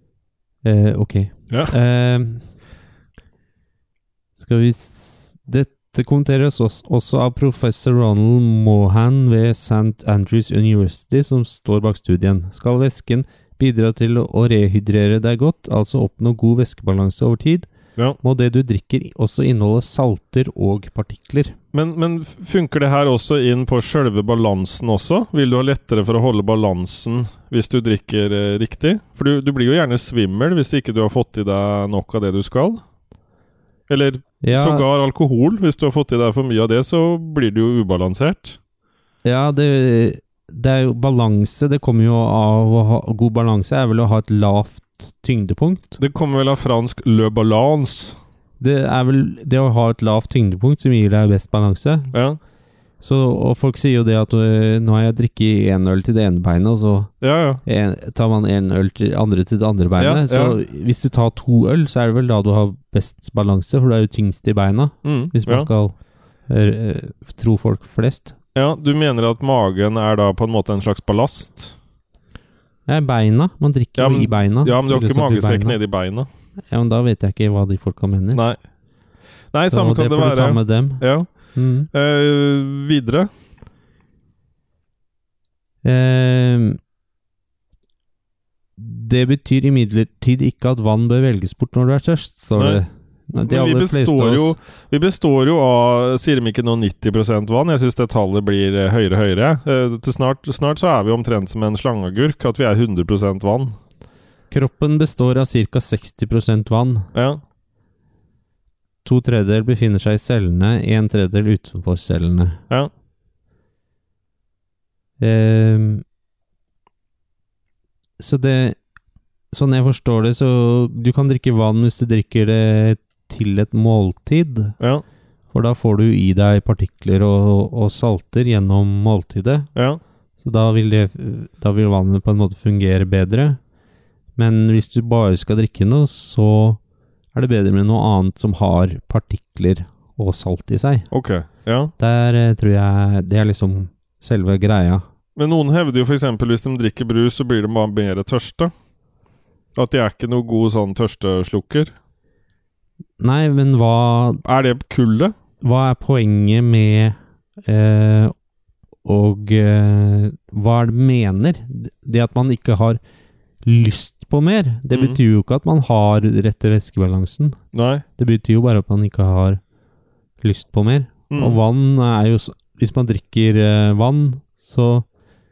eh, Ok. Ja. Eh, skal vi s Dette kommenteres også, av professor Ronald Mohan ved St. Andrews University, som står bak studien. Skal væsken bidra til å rehydrere deg godt, altså oppnå god væskebalanse over tid, Ja. må det du drikker også inneholde salter og partikler. Men, men funker det her også inn på sjølve balansen også? Vil du ha lettere for å holde balansen hvis du drikker eh, riktig? For du, du blir jo gjerne svimmel hvis ikke du har fått i deg nok av det du skal. Eller Ja, sågar alkohol. Hvis du har fått i deg for mye av det, så blir du jo ubalansert. ja det, det er jo balanse. Det kommer jo av å ha God balanse er vel å ha et lavt tyngdepunkt. Det kommer vel av fransk 'le balance'. Det er vel det å ha et lavt tyngdepunkt som gir deg best balanse. Ja, Så, og folk sier jo det at øh, nå har jeg drukket én øl til det ene beinet, og så ja. ja. en, tar man en øl til det andre til det andre beinet. Ja, Så hvis du tar to øl, så er det vel da du har best balanse, for du er jo tyngst i beina. Mm, Hvis man ja. skal øh, tro folk flest. ja. Du mener at magen er da på en måte en slags ballast? Nei, beina. Man drikker Ja, jo i beina. Ja, men du har ikke magesekk nedi beina? Ja, men da vet jeg ikke hva de folka mener. Nei. Nei, samme det kan det ta være. med dem. Ja. Mm. Eh, videre. Uh, det betyr imidlertid ikke at vann bør velges bort når du er tørst, står det. De vi består, jo, vi består jo av Sier de ikke nå 90% vann? Jeg syns det tallet blir eh, høyere og høyere. Eh, snart, snart så er vi omtrent som en slangeagurk, at vi er 100% vann. Kroppen består av ca. 60% vann. Ja. To tredjedeler befinner seg i cellene, en tredjedel utenfor cellene. Ja. Ehm, så det Sånn jeg forstår det, så Du kan drikke vann hvis du drikker det til et måltid. Ja. For da får du i deg partikler og, og salter gjennom måltidet. Ja. Så da vil, det, da vil vannet på en måte fungere bedre. Men hvis du bare skal drikke noe, så er det bedre med noe annet som har partikler og salt i seg. Ok, ja. Der eh, tror jeg det er liksom selve greia. Men noen hevder jo f.eks. hvis de drikker brus, så blir de bare mer tørste. At de er ikke noe god sånn tørsteslukker. Nei, men hva, Er det kullet? hva er poenget med eh, Og eh, hva er det mener? Det at man ikke har lyst på mer, det mm. betyr jo ikke at man har rette væskebalansen. Nei. Det betyr jo bare at man ikke har lyst på mer. Mm. Og vann er jo Hvis man drikker eh, vann, så